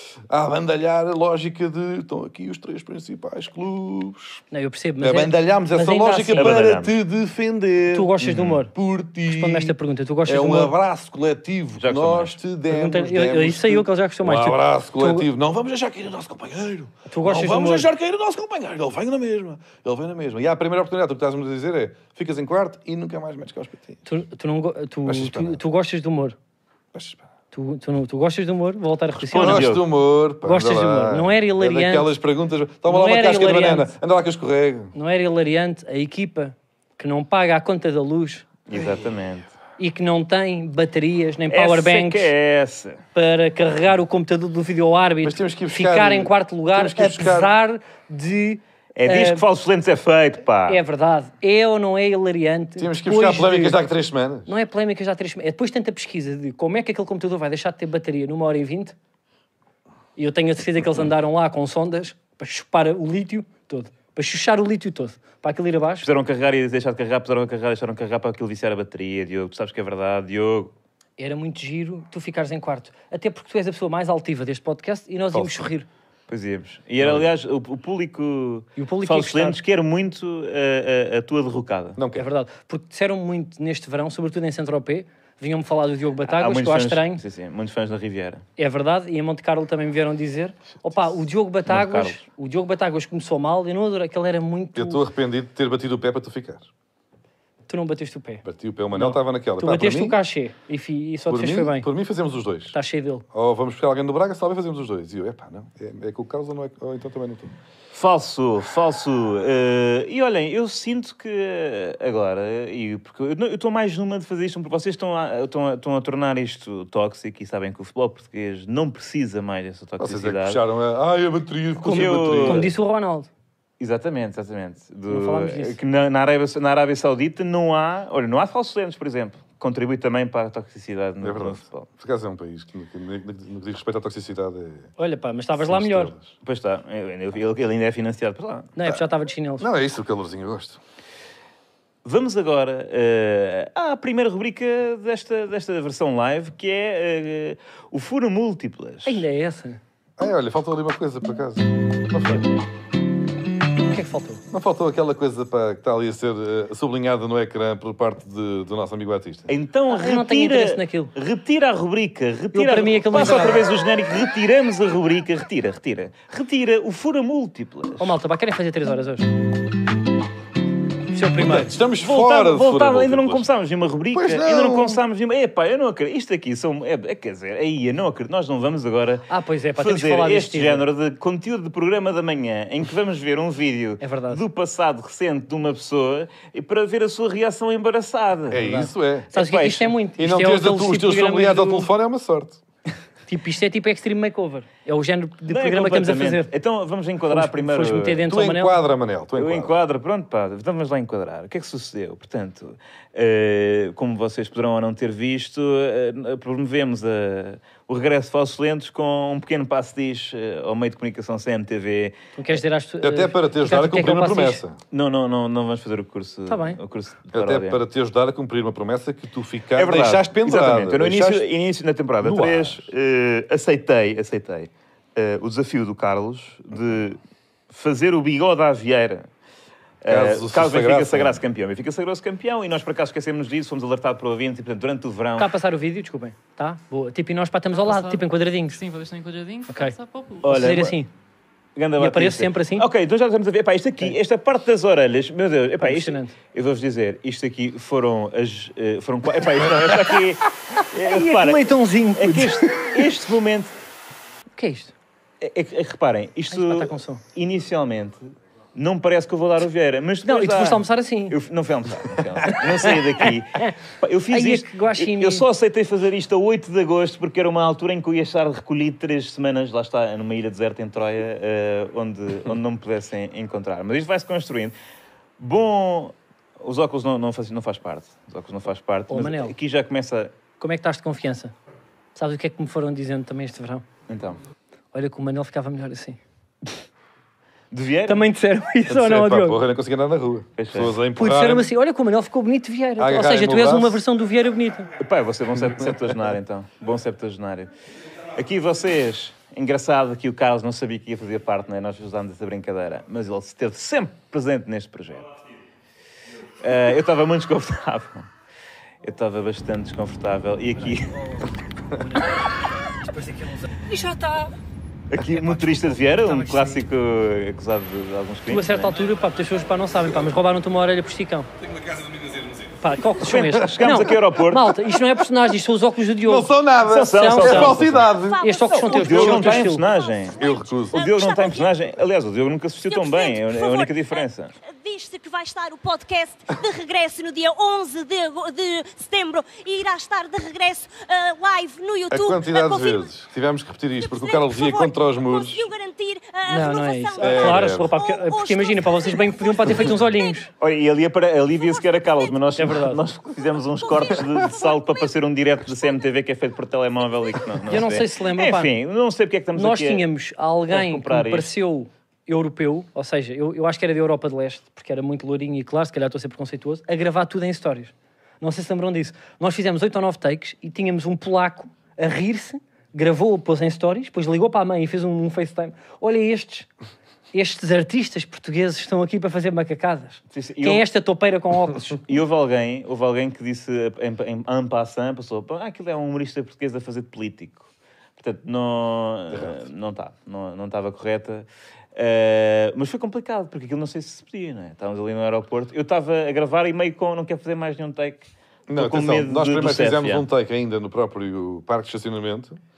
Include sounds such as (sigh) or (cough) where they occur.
a abandalhar a lógica de estão aqui os três principais clubes. Não, eu percebo, mas. é- Abandalhámos mas essa ainda lógica assim, para Abandalhámos. te defender. Tu gostas de humor? Por ti. Responde-me esta pergunta: tu gostas É de um humor? abraço coletivo que Já gostou nós te demos. Pergunta- eu- eu- demos isso aí é o que ele já gostou mais. Um Tu- abraço tu- coletivo. Não vamos achar que ele é o nosso companheiro. Tu gostas não de vamos humor. achar que ele é o nosso companheiro. Ele vem na mesma. Ele vem na mesma. E há a primeira oportunidade, o que estás-me a dizer é ficas em quarto e nunca mais metes caos para ti. Tu, tu, não, go- tu, Gostas de tu, banana. tu gostas de humor. Mas, pá, Tu, tu, não, tu gostas de humor? Vou voltar a repetir. Responde, Não, Gosto Diogo. de humor. Pá, Gostas anda de humor. lá. Não era hilariante. É daquelas perguntas. Toma Não lá uma era casca de hilariante. banana. Anda lá que eu escorrego. não era hilariante a equipa que não paga a conta da luz (laughs) Exatamente. e que não tem baterias nem Essa é que powerbanks é essa. para carregar o computador do vídeo Mas árbitro temos que ir buscar- ficar em quarto lugar, temos que ir buscar- apesar de. É disto eh, que Falsos Lentes é feito, pá. É verdade. É ou não é hilariante? Tínhamos que ir depois buscar polémicas de- daqui a três semanas. Não é polémicas de há três meses. É depois tanta pesquisa de como é que aquele computador vai deixar de ter bateria numa hora e vinte. E eu tenho a certeza que eles andaram lá com sondas para chupar o lítio todo. Para chuchar o lítio todo. Para aquilo ir abaixo. Puseram a carregar e deixar de carregar, puseram a carregar e deixaram de carregar para aquilo viciar a bateria, Diogo. Tu sabes que é verdade, Diogo. Era muito giro tu ficares em quarto. Até porque tu és a pessoa mais altiva deste podcast e nós íamos sorrir. Pois íamos. E era, aliás, o, o público, E o público ia Falsos gostar. Lentes quer muito a, a- a tua derrocada. Não É quero. verdade. Porque disseram muito neste verão, sobretudo em Centro-Opé, vinham-me falar do Diogo Há Batáguas, que muitos eu acho fãs- estranho. Sim, sim, muitos fãs na Riviera. É verdade, e em Monte Carlo também me vieram dizer. Opa, o Diogo Batáguas, Carlo. o Diogo Batáguas começou mal, eu não adorei, que ele era muito. Eu estou arrependido de ter batido o pé para tu ficares. Tu não bateste o pé. Bati o pé, o Manel estava naquela. Tu Pá, por bateste mim- o cachê e, fi- e só te Por fez mim, foi bem. Tá. por mim fazemos os dois. Está cheio dele. Ou vamos buscar alguém do Braga, se talvez fazemos os dois. E eu, epá, não. É, é com o Carlos ou não é? Ou então também não estou. Falso, falso. eh, e olhem, eu sinto que eh, agora, e porque eu não- eu estou mais numa de fazer isto, porque vocês estão a, estão, a, estão a tornar isto tóxico e sabem que o futebol português não precisa mais dessa Vocês é que toxicidade. puxaram a. Ai, a bateria ficou Como sem eu- bateria. Como disse o Ronaldo. Exatamente, exatamente. Do- eh, Não falámos disso. Que na, na Arábia, na Arábia Saudita não há, olha, não há falsos lentes, por exemplo. Contribui também para a toxicidade no É no verdade. futebol. Por acaso é um país que, no que, no que- no que diz respeito à toxicidade é. Olha pá, mas estavas lá melhor. estrelas. Pois está, ele, ele- ele ainda é financiado por lá. Não, é porque já estava de chinelos. Não, é isso, o calorzinho eu gosto. Vamos agora eh, à primeira rubrica desta, desta versão live, que é eh, o Fura Múltiplas. Ainda é essa. Ai, olha, faltou ali uma coisa, por acaso. Não, foi. O que é que faltou? Não faltou aquela coisa pá, que está ali a ser eh, sublinhada no ecrã por parte de- do nosso amigo Batista. Então Ah, eu não tenho interesse retira, naquilo. retira a rubrica, retira para a- mim, aquilo não passa interessa. outra vez o genérico, retiramos a rubrica, retira, retira, retira o Fura Múltiplas. Ó malta, pá, querem fazer 3 horas hoje? Seu primeiro. Estamos fora Voltar, de voltar, fora ainda não múltiplas. começámos nenhuma rubrica, Pois não. ainda não começámos nenhuma. Epá, eu não acredito. Isto aqui são. É, é, quer dizer, aí eu não acredito. Nós não vamos agora Ah, pois é, pá, temos que fazer falar este deste género de conteúdo de programa da manhã em que vamos ver um vídeo É verdade. do passado recente de uma pessoa e para ver a sua reação embaraçada. É isso, é. Sabes o que é que Pois. isto é muito? E não isto é teres a aqueles tu- os tipo teus programas familiares ao do- telefone é uma sorte. Tipo, isto é tipo Extreme Makeover. É o género de Não é programa que estamos a completamente. fazer. Então vamos enquadrar primeiro. Fores meter dentro Tu ao Manel. enquadra, Manel, tu Eu enquadra. enquadro, pronto, pá, então vamos lá enquadrar. O que é que sucedeu? Portanto, eh, como vocês poderão ou não ter visto, eh, promovemos eh, o regresso de Falsos Lentos com um pequeno passo diz ao meio de comunicação CMTV. Tu queres dizer às tu- Até para te Ricardo, ajudar a tu queres que cumprir eu uma passe isto? promessa. Não, não, não, não vamos fazer o curso. Tá bem. O curso de Até paródia. para te ajudar a cumprir uma promessa que tu ficaste, É verdade. deixaste pendurada. Exatamente. Eu No deixaste- início, início da temporada no 3, ar. aceitei, aceitei eh, o desafio do Carlos de fazer o bigode à vieira. Caso Caso, se caso Benfica sagrasse. sagrasse campeão. Benfica sagrou-se campeão e nós, por acaso, esquecemos disso, fomos alertados pelo ouvinte e, portanto, durante o verão... Está a passar o vídeo, desculpem. Tá? Boa. Tipo, e nós pá, estamos ao lado, Passar. tipo, em quadradinhos. Sim, para ver se não enquadradinho. Ok. Só para o público. Posso Olha, dizer uma- assim. Ganda E Batista. aparece sempre assim? Ok, então já estamos a ver. Epá, isto aqui, esta parte das orelhas, meu Deus, epá, isto, Impressionante. eu vou-vos dizer, isto aqui foram as. eh, foram, qua- epá, isto, não, esta (laughs) aqui. eh, repara, leitãozinho. é que este, este momento. O que é isto? É, é que- é que reparem, isto Ai, pá, tá com som. inicialmente não parece que eu vou dar o Vieira, mas depois Não, e tu dá. foste almoçar assim. Eu f- não fui almoçar, não, fui almoçar. Não saí daqui. (laughs) Pá, Eu fiz Ai, é isto. que guaxinim. Eu só aceitei fazer isto a 8 de agosto porque era uma altura em que eu ia estar recolhido três semanas, lá está, numa ilha deserta em Troia, eh, onde, onde não me pudessem encontrar. Mas isto vai-se construindo. Bom. Os óculos não, não, faz, não faz parte. Os óculos não faz parte. Ô, mas Manel. aqui já começa. Como é que estás de confiança? Sabes o que é que me foram dizendo também este verão? Então. Olha que o Manel ficava melhor assim. De Vieira? Também disseram isso ou Disse, não, "Epá, Diogo? porra, eu não conseguia andar na rua. Pois é. Pessoas a Pô, empurrar. disseram-me assim, olha que o Manuel ficou bonito Vieira. Agarrarem Ou seja, tu no és braço. uma versão do Vieira bonita. Epá, eu vou ser bom sept- septuagenário, então. Bom septuagenário. Aqui vocês... Engraçado que o Carlos não sabia que ia fazer parte, não é? Nós usámos essa brincadeira. Mas ele esteve sempre presente neste projeto. Ah, eu estava muito desconfortável. Eu estava bastante desconfortável. E aqui... E já está. Aqui, motorista de Vieira, um clássico acusado de, de alguns Tu, a crimes. certa não é? altura, pá, as pessoas pá, não sabem, pá, mas roubaram-te uma orelha por esticão. Tenho uma casa de Pá, que óculos são estes? Chegámos aqui ao aeroporto. Malta, isto não é personagem, isto são os óculos do Diogo. Não são nada. São, são, é são. falsidade. Estes óculos são O teus, é Diogo são não teus está em filho. personagem. Eu recuso. O Diogo não está em personagem. Aliás, o Diogo nunca se vestiu tão bem. É a- é a única diferença. eh, Diz-se que vai estar o podcast de regresso no dia 11 de, ago- de setembro e irá estar de regresso ah, live no A YouTube. Ah, quantidade de confirma- vezes que tivemos que repetir isto, Senhor porque o Presidente, Carlos por ia favor, contra os muros. Conseguiu garantir eh, a Não, não é renovação isso. da- É, claro, é. se for pá, porque, eh, Ou- ou porque imagina, estou- para vocês bem que podiam para ter feito uns olhinhos. Olha, e ali, apare- ali dizia-se que era Carlos, mas nós, É verdade. nós fizemos uns cortes de, de salto para parecer um direto de CMTV que é feito por telemóvel e que não, não Eu não sei se lembra, pá. Enfim, não sei porque é que estamos Nós aqui. a- tínhamos alguém que recuperar me isto. pareceu europeu, ou seja, eu, eu acho que era da Europa de Leste, porque era muito lourinho e claro, se calhar estou a ser preconceituoso, a gravar tudo em stories. Não sei se lembram disso. Nós fizemos oito ou nove takes e tínhamos um polaco a rir-se, gravou, pôs em stories, depois ligou para a mãe e fez um, um FaceTime. Olha estes, estes artistas portugueses estão aqui para fazer macacadas. Sim, sim, e Quem eu- é esta topeira com (laughs) óculos? E houve alguém, houve alguém que disse em, em, en passant, passou, "Pá, ah, aquilo é um humorista português a fazer de político. Portanto, não não está, não não estava correta. Eh, mas foi complicado, porque aquilo não sei se se podia, não é? Estávamos ali no aeroporto. Eu estava a gravar e meio com, não quero fazer mais nenhum take. Não, Estou com atenção, medo nós do- do primeiro CFA. fizemos um take ainda no próprio parque de estacionamento,